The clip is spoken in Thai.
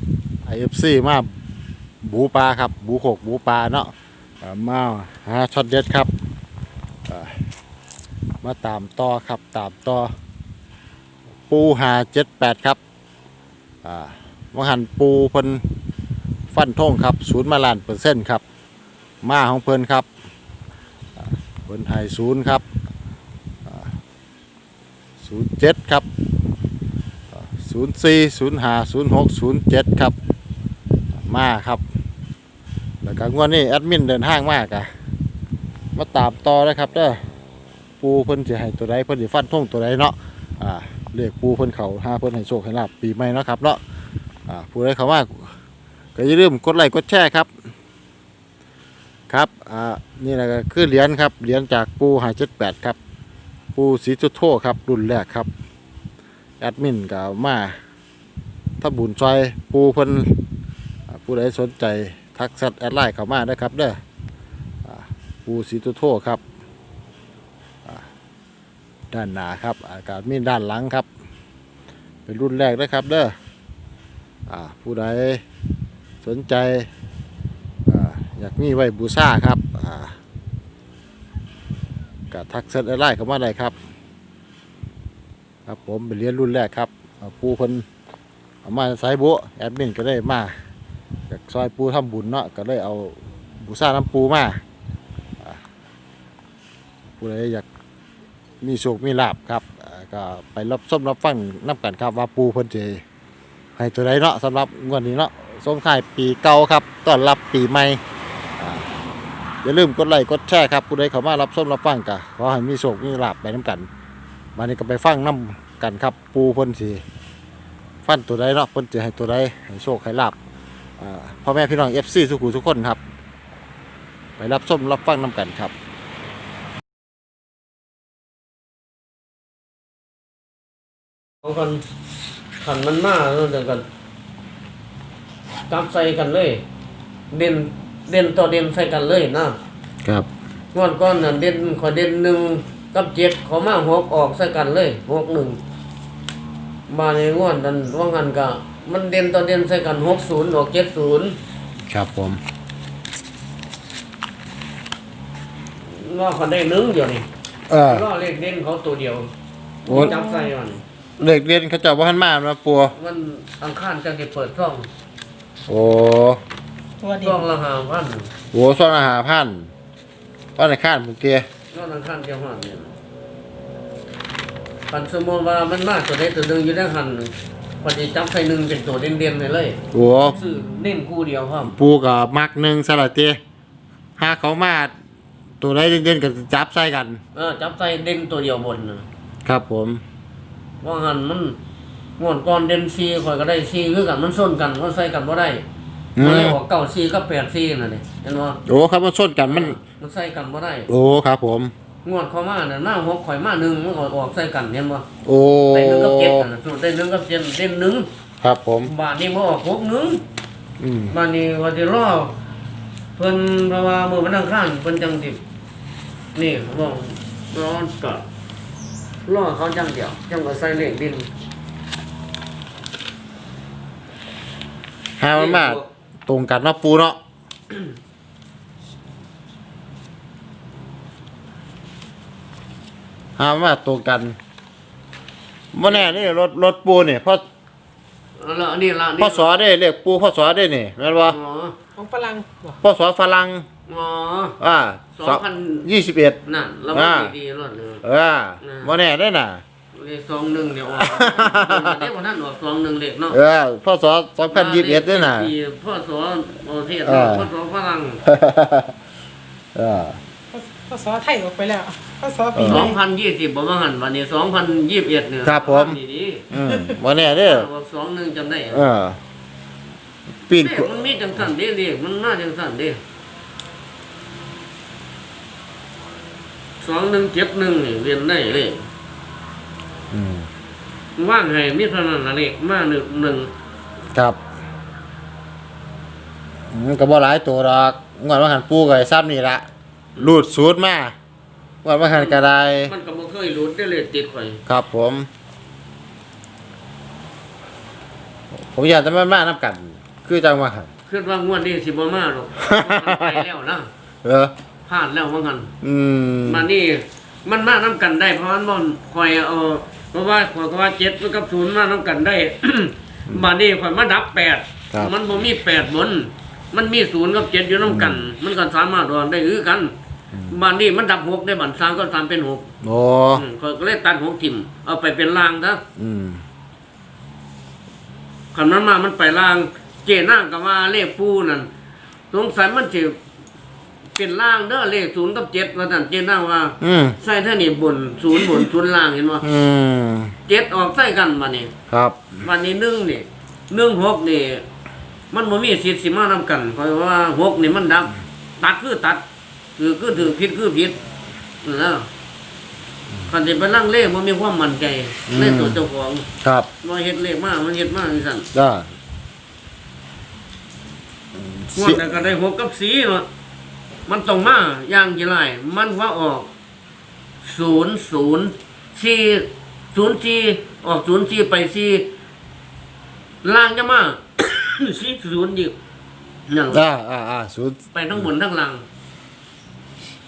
ไอเอฟซีมาบูปลาครับ บูโขกบูปลาเนาะมาหาช็อตเด็ดครับมาตามต่อครับตามต่อปูหาเจ็ดแปดครับอ่าว่าหันปูเพิ่นฟันท่งครับศูนย์มาลานเปอร์เซ็นต์ครับ มาของเพิ่นครับเพิ่นให้ศูนย์ครับศูนย์เจ็ดครับ ศูนย์สี่ศูนย์ห้าศูนย์หกศูนย์เจ็ดครับมาครับ แล้วก็งวดนี้แอดมินเดินห้างมากอะมาตามต่อเลยครับเด้อปูเพิ่นจะให้ตัวใดเพิ่นสิฟันทงตัวใดเนาะอ่าเรียกปูเพิ่นเขาห้าเพิ่นให้โชคให้ลาบปีใหม่เนาะครับเนาะอ่าผู้ใดเขาว่าก็อย่าลืมกดไลค์กดแชร์ครับครับอ่านี่แหละคือเหรียญครับเหรียญจากปูหาเจ็ดแปดครับ ปูสีจุดโทครับรุ่นแรกครับ แอดมินก็มาถ้าบุญซอยปูเพิ่นผู้ใดสนใจทักแชทแอดไลน์เข้ามาได้ครับเด้อปูสีตุโทครับด้านหน้าครับอากาศมีด้านหลังครับ เป็นรุ่นแรกได้อครับเด้ออผู้ใดสนใจออยากมีไว้บูชาครับอ่าก็ทักแชทแอดไลน์เข้ามาได้ครับ ครับผมเป็นเรียนรุ่นแรกครับปูเพิ่นเอามาสายบุแอดมินก็ได้มาจากซอยปูทำบุญเนาะก็ได้เอาบูซ่าน้ำปูมาผู้ใดอยากมีโชคมีลาบครับก็ไปรับส้มรับฟังน้ำกันครับว่าปูเพิ่นจะให้ตัวใดเนาะสำหรับงวดนี้เนาะส่งท้ายปีเก่าครับต้อนรับปีใหม่อย่าลืมกดไลค์กดแชร์ครับผู้ใดเข้ามารับส้มรับฟังก็ขอให้มีโชคมีลาบไปน้ำกัน มานี่ก็ไปฟังน้ำกันครับ ปูเพิ่นสิฟันตัวใดเนาะเพิ่นจะให้ตัวใดให้โชคให้ลาบอ่าพ่อแม่พี่น้อง FC ทุกผู้ทุกคนครับ ไปรับส้มรับฟังน้ำกันครับเอากันขันมันมาแล้วเดี๋ยวกันจับใส่กันเลย เด่นเด่นต่อเด่นใส่กันเลยนะครับงวดก้อนน่ะเด่นขอเด่นหนึ่ง กับเจ็ดขอมาหกออกใส่กันเลยหกหนึ่งมาในงวดนั้นว่างหันกะมันเด่นต่อเด่นใส่กันหกศูนย์ออกเจ็ดศูนย์ครับผมว่าเขาได้หนึ่งเดียวนี่เออก็เลขเด่นเขาตัวเดียวโอ้จับใส่มันเลขเรียนเขาเจ้าบ่ทันมามาปัวมันอังคารจะเก็บเปิดช่องโอ้ตัวเดียช่อวงละห้าพันโหซ่อนอาหารพันว่าในข้านผมเตีย ก็นังขั้นเจ้าหันเนี่ยคันสมมติว่ามันมากตัวใดตัวหนึ่งอยู่ในหันพอดีจับใส่หนึ่งเป็นตัวเด่นๆเลยเลยโอ้ซื้อเน้นคู่เดียวครับปูกับมักหนึ่งสลัดเตียหาเขามาตัวใดเด่นๆก็จับใส่กันเออจับใส่เด่นตัวเดียวบนน่ะครับผมว่าหันมันงวดก่อนเด่นซีคอยก็ได้ซีคือกันมันส้นกันมันใส่กันบ่ได้อื มันมเลยออกเก้าซีกับแปดซีน่ะนี่เห็นบ่โอ้ครับมันชนกันมัน มันใส่กันบ่ได้ โอ้ครับผม งวดเข้ามาน่ะหน้าหกข่อยมาหนึ่งมันก็ออกใส่กันเห็นบ่โอ้ได้หนึ่งกับเจ็ดน่ะสูตรได้หนึ่งกับเจ็ดเด่นหนึ่งครับผมบาทนี้บ่ออกหกหนึ่งอืมบ้านนี้ว่าสิรอเพิ่นเพราะว่ามื้อวันอังคารเพิ่นจังสินี่เขาบอกร้อนก็รอเขาจังเดียวจังก็ใส่เลขดินหามันมา ตรงกันเนาะปูเนาะหามันมาตรงกันบ่แน่นี่รถรถปูนี่พ่อแล้วอันนี้ละนี่พ่อสอได้เรียกปูพ่อสอได้นี่แม่นบ่อ๋อของฝรั่งบ่พ่อสอฝรั่งอ๋อ อ่าสองพัน ยี่สิบเอ็ด นั่นแล้วอ่ามันดีๆรอดเลย เออบ่แน่ได้น่ะ เลขสองหนึ่งเดี๋ยวออกเดี๋ยววันนั้นออกสองหนึ่งเลขเนาะเออพ่อสอสองพันยี่สิบเอ็ดด้วยน่ะปีพ่อสอนประเทศเอเนาะอพ่อสอนฝรั่งเออภาษาไทยออกไปแล้วภาษาปีเอสใหอม่งพันยี่สิบประมาณวันนี้สองพันยี่สิบเอ็ดเนี่ยครับผมดีดีอืมบ่แน่เด้อออกสองหนึ่งจำได้เออปีนเลขมันมีจังสันเด้เลขมันน่าจังสันเด้สองหนึ่งเจ็ดหนึ่งนี่เรียนได้เลย อืมว่างให้มีเท่านั้นละเลขมาหนึ่งหนึ่งครับอืมก็บ่หลายตัวดอกงวดว่าหันปูก็ไอ้ซ้ำนี่ละรูดสูตรมางวดว่าหันก็ได้มันก็บ่เคยรู้ได้เลขติดข่อยครับผม ผมอยากจะมามาน้ำกัน คือจังว่าครับคิดว่างวดนี้สิบ่มาหรอกมันไปแล้วนะเออ พลาดแล้วว่างั้นอืม มานี่มันมาน้ำกันได้เพราะมันบ่คอยเอา เพราะว่าคอยก็ว่าเจ็ดกับศูนย์มาน้ำกันได้มานี่คอยมาดับแปดครับ มันบ่มีแปดบน มันมีศูนย์กับเจ็ดอยู่น้ำกัน มันก็สามารถรอนได้คือกันมานี่มันดับหกได้บันสามก็สามเป็นหกโอ้อืมข้อยก็เลยตัดหกทิมเอาไปเป็นล่างนะอืม คำนั้นมามันไปล่าง เจนั่งกับว่าเลขปูนั่นสงสัยมันจะ เป็นล่างเด้อเลขศูนย์กับเจ็ดว่านั่นเจนั่งว่า อืมใส่เท่านี้บนศูนย์บนศูนย์ล่างเห็นบ่อืมเจ็ดออกใส่กันมานี่ครับ วันนี้หนึ่งนี่หนึ่งหกนี่มันบ่มีสิทธิ์สิมานำกัน เพราะว่าหกนี่มันดับ ตัดคือตัดคือคือถือผิดคือผิดนั่นแหล้วคันที่ไปนั่งเลขมันมีความมั่นใจในตัวเจ้าของครับว่าเฮ็ดเลขมากมันเฮ็ดมากนี่สั่นจ้างวดนั้นก็ได้หกกับสีเนาะ มันต้องมาอย่างกี่ไรมันว่าออกศูนย์ศูนย์สี่ศูนย์สี่ออกศูนย์สี่ไปสี่ล่างจะมาสี่ศูนย์อีกนั่นล่ะอ่าอ่าอ่าศูนย์ไปทั้งบนทั้งล่าง